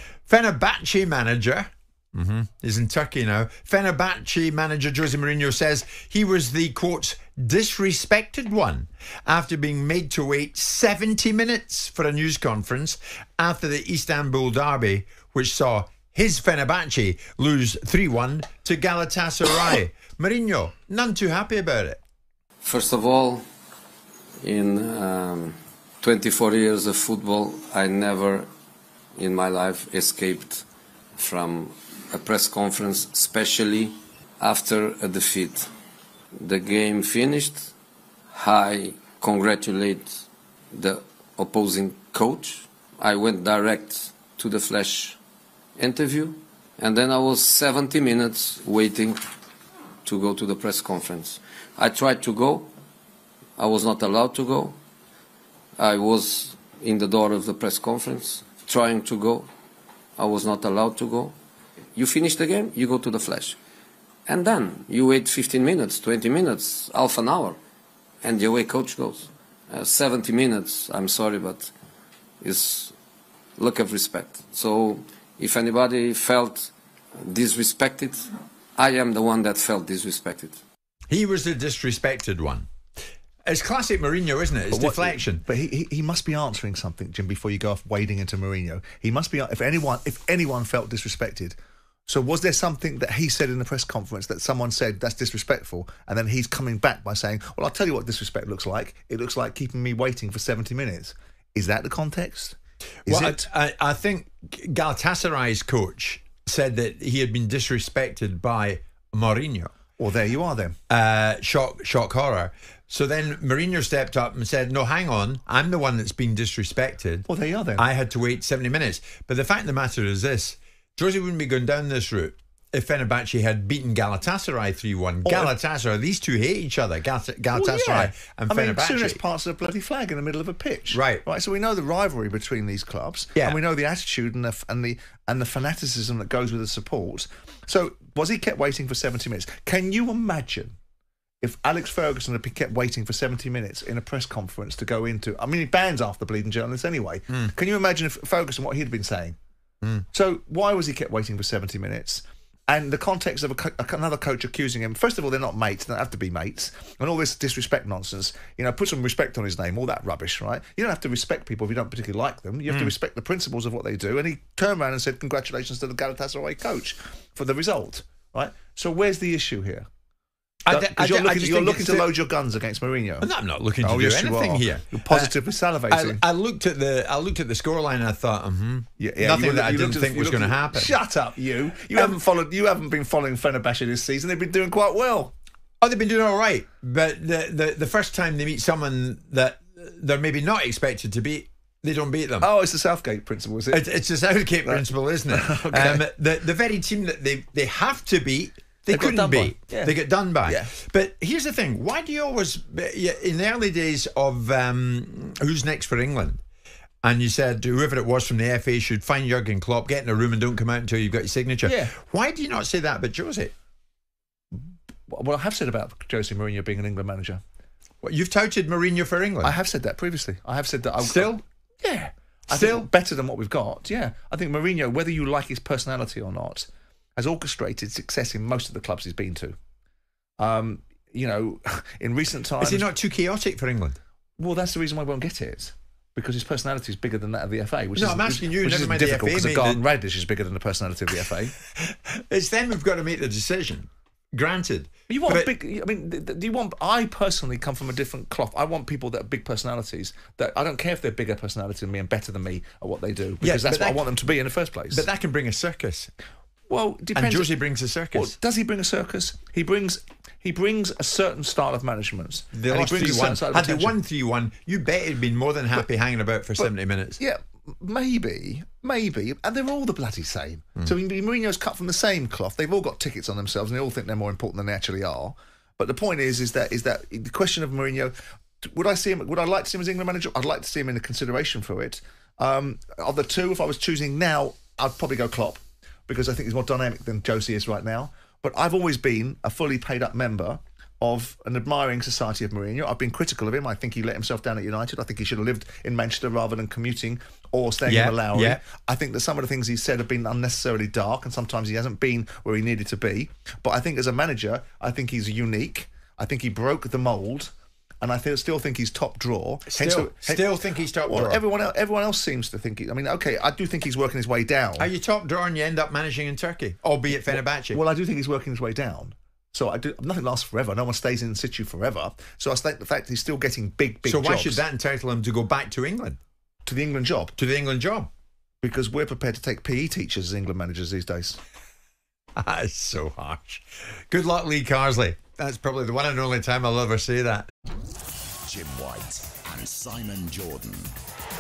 Fenerbahce manager. Mm-hmm, he's in Turkey now. Fenerbahce manager Jose Mourinho says he was the quote disrespected one after being made to wait 70 minutes for a news conference after the Istanbul derby, which saw his Fenerbahce lose 3 1 to Galatasaray. Mourinho, none too happy about it. First of all, in um, 24 years of football, I never in my life escaped from a press conference, especially after a defeat. The game finished. I congratulate the opposing coach. I went direct to the flash interview, and then I was 70 minutes waiting to go to the press conference. I tried to go. I was not allowed to go. I was in the door of the press conference trying to go. I was not allowed to go. You finish the game, you go to the flash. And then you wait 15 minutes, 20 minutes, half an hour, and the away coach goes. Uh, 70 minutes, I'm sorry, but is lack of respect. So if anybody felt disrespected, I am the one that felt disrespected. He was the disrespected one. It's classic Mourinho, isn't it? It's But what- deflection. But he, he he must be answering something, Jim, before you go off wading into Mourinho. He must be if anyone if anyone felt disrespected. So was there something that he said in the press conference that someone said that's disrespectful, and then he's coming back by saying, "Well, I'll tell you what disrespect looks like. It looks like keeping me waiting for seventy minutes." Is that the context? Is well, it? I, I think Galatasaray's coach said that he had been disrespected by Mourinho. Well, there you are then. Uh, shock, shock, horror. So then Mourinho stepped up and said, "No, hang on, I'm the one that's been disrespected." Well, there you are then. I had to wait 70 minutes. But the fact of the matter is this: Josie wouldn't be going down this route if Fenerbahce had beaten Galatasaray 3-1. Or- Galatasaray, these two hate each other. Gal- Galatasaray Well, yeah. and I mean, Fenerbahce. soon as parts of a bloody flag in the middle of a pitch. Right. Right. So we know the rivalry between these clubs. Yeah. And we know the attitude and the and the and the fanaticism that goes with the support. So was he kept waiting for seventy minutes? Can you imagine if Alex Ferguson had been kept waiting for seventy minutes in a press conference to go into? I mean, he bans after bleeding journalists anyway. Hmm. Can you imagine if Ferguson what he'd been saying? So why was he kept waiting for 70 minutes? And the context of co- another coach accusing him, first of all, they're not mates, they don't have to be mates. And all this disrespect nonsense, you know, put some respect on his name, all that rubbish, right? You don't have to respect people if you don't particularly like them. You have to respect the principles of what they do. And he turned around and said, Congratulations to the Galatasaray coach for the result, right? So where's the issue here? I That- d- 'cause I you're looking, you're looking to load your guns against Mourinho. No, I'm not looking to Oh, do yes, you anything are. here. You're positively Uh, salivating. I, I looked at the I looked at the scoreline and I thought, mm-hmm, Yeah, yeah, nothing that I you didn't think was going to happen. Shut up, you. You Um, haven't followed. You haven't been following Fenerbahce this season. They've been doing quite well. Oh, they've been doing all right, but the, the the first time they meet someone that they're maybe not expected to beat, they don't beat them. Oh, it's the Southgate principle, is it? It's, it's the Southgate principle, isn't it? Okay. um, the the very team that they they have to beat. They couldn't by. Yeah. They get done by. Yeah. But here's the thing: why do you always, in the early days of um, who's next for England, and you said whoever it was from the FA should find Jurgen Klopp, get in a room, and don't come out until you've got your signature. Yeah. Why do you not say that about Jose? Well, I have said about Jose Mourinho being an England manager. What, you've touted Mourinho for England. I have said that previously. I have said that. I, Still? yeah. I Still? better than what we've got. Yeah. I think Mourinho, whether you like his personality or not, has orchestrated success in most of the clubs he's been to. Um, you know, in recent times, Is he not too chaotic for England? Well, that's the reason why we won't get it. Because his personality is bigger than that of the FA. Which No, is, I'm asking you, Which never is mind difficult because the Garden the- Radish is bigger than the personality of the FA. It's then we've got to make the decision. Granted. You want big. I mean, do you want? I personally come from a different cloth. I want people that are big personalities. That I don't care if they're bigger personality than me and better than me at what they do, because Yeah, that's what I want them to be in the first place. But that can bring a circus. Well, And depends. Josie brings a circus. Well, does he bring a circus? He brings. He brings a certain style of management. They and lost he brings 3 1. style of Had they attention. won 3 1, you bet he'd been more than happy hanging about for 70 minutes. Yeah, maybe, maybe, and they're all the bloody same. Hmm. So Mourinho's cut from the same cloth. They've all got tickets on themselves, and they all think they're more important than they actually are. But the point is, is that is that the question of Mourinho? Would I see him? Would I like to see him as England manager? I'd like to see him in a consideration for it. Um, of the two, if I was choosing now, I'd probably go Klopp because I think he's more dynamic than Josie is right now. But I've always been a fully paid up member of an admiring society of Mourinho. I've been critical of him. I think he let himself down at United. I think he should have lived in Manchester rather than commuting or staying Yeah, in the Lowry. yeah. I think that some of the things he said have been unnecessarily dark, and sometimes he hasn't been where he needed to be. But I think as a manager, I think he's unique. I think he broke the mould, and I th- still think he's top draw. Still, still think he's top well, drawer. everyone else, everyone else seems to think. He, I mean, okay, I do think he's working his way down. Are you top draw and you end up managing in Turkey, albeit Fenerbahce? Well, I do think he's working his way down. So I do. Nothing lasts forever. No one stays in situ forever. So I think the fact he's still getting big, big. Jobs. So why jobs should that entitle him to go back to England, to the England job? to the England job? Because we're prepared to take PE teachers as England managers these days. That's so harsh. Good luck, Lee Carsley. That's probably the one and only time I'll ever say that. Jim White and Simon Jordan.